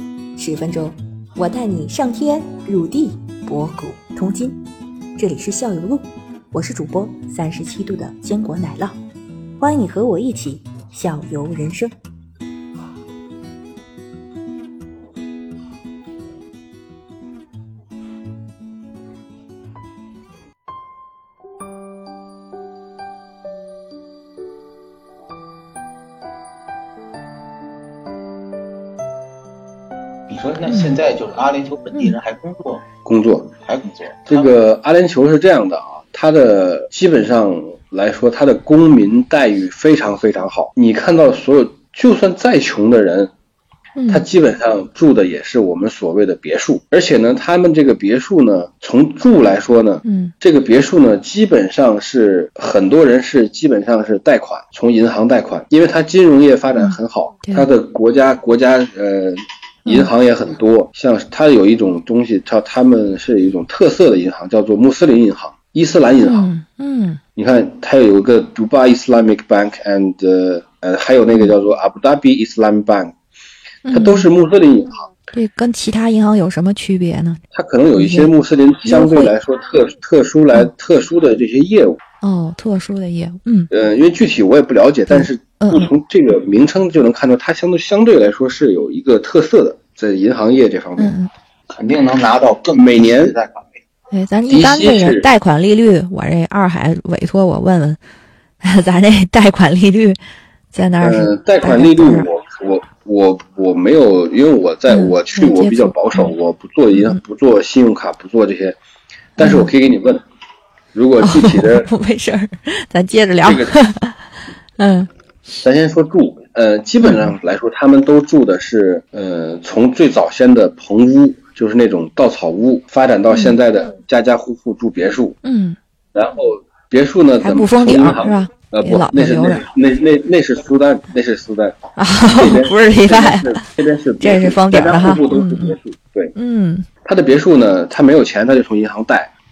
十分钟，我带你上天入地，博古通今。这里是校友录，我是主播三十七度的坚果奶酪，欢迎你和我一起校游人生。你说那现在就是阿联酋本地人还工作，工嗯作。还工作？这个阿联酋是这样的啊，它的基本上来说，它的公民待遇非常非常好。你看到所有，就算再穷的人，嗯他基本上住的也是我们所谓的别墅。而且呢，他们这个别墅呢，从住来说呢，嗯这个别墅呢，基本上是很多人是基本上是贷款，从银行贷款，因为它金融业发展很好，嗯对嗯它的国家国家呃。银行也很多，像它有一种东西，它他们是有一种特色的银行，叫做穆斯林银行、伊斯兰银行。嗯嗯你看，它有一个 Dubai Islamic Bank and 呃呃，还有那个叫做 Abu Dhabi Islamic Bank，它嗯都是穆斯林银行。这跟其他银行有什么区别呢？它可能有一些嗯穆斯林相对来说特特殊来特殊的这些业务，哦，特殊的业务，嗯呃，因为具体我也不了解，但是嗯不从这个名称就能看出，它相对相对来说是有一个特色的，在银行业这方面。嗯嗯，肯定能拿到更每年贷款利率对，咱低一般息这个是贷款利率，我这二海委托我问 问，咱这贷款利率在那儿是呃，贷款利率我我我我没有，因为我在嗯我去没接触嗯我比较保守，我不做银行，不做信用卡，不做这些，但是嗯我可以给你问，如果具 体的没事儿，咱接着聊这。个嗯咱先说住，呃，基本上来说，他们都住的是，呃，从最早先的棚屋，就是那种稻草屋，发展到现在的家家户户住别墅，嗯，然后别墅呢，还咱不们封顶从银是行吧？呃，给不老，婆那是留那着是那那那是苏丹，那是苏丹，啊这边， 不是礼拜。这边是这这边是别是墅封顶家了家哈户户都是嗯嗯别墅。对，嗯他的别墅呢，他没有钱，他就从银行贷，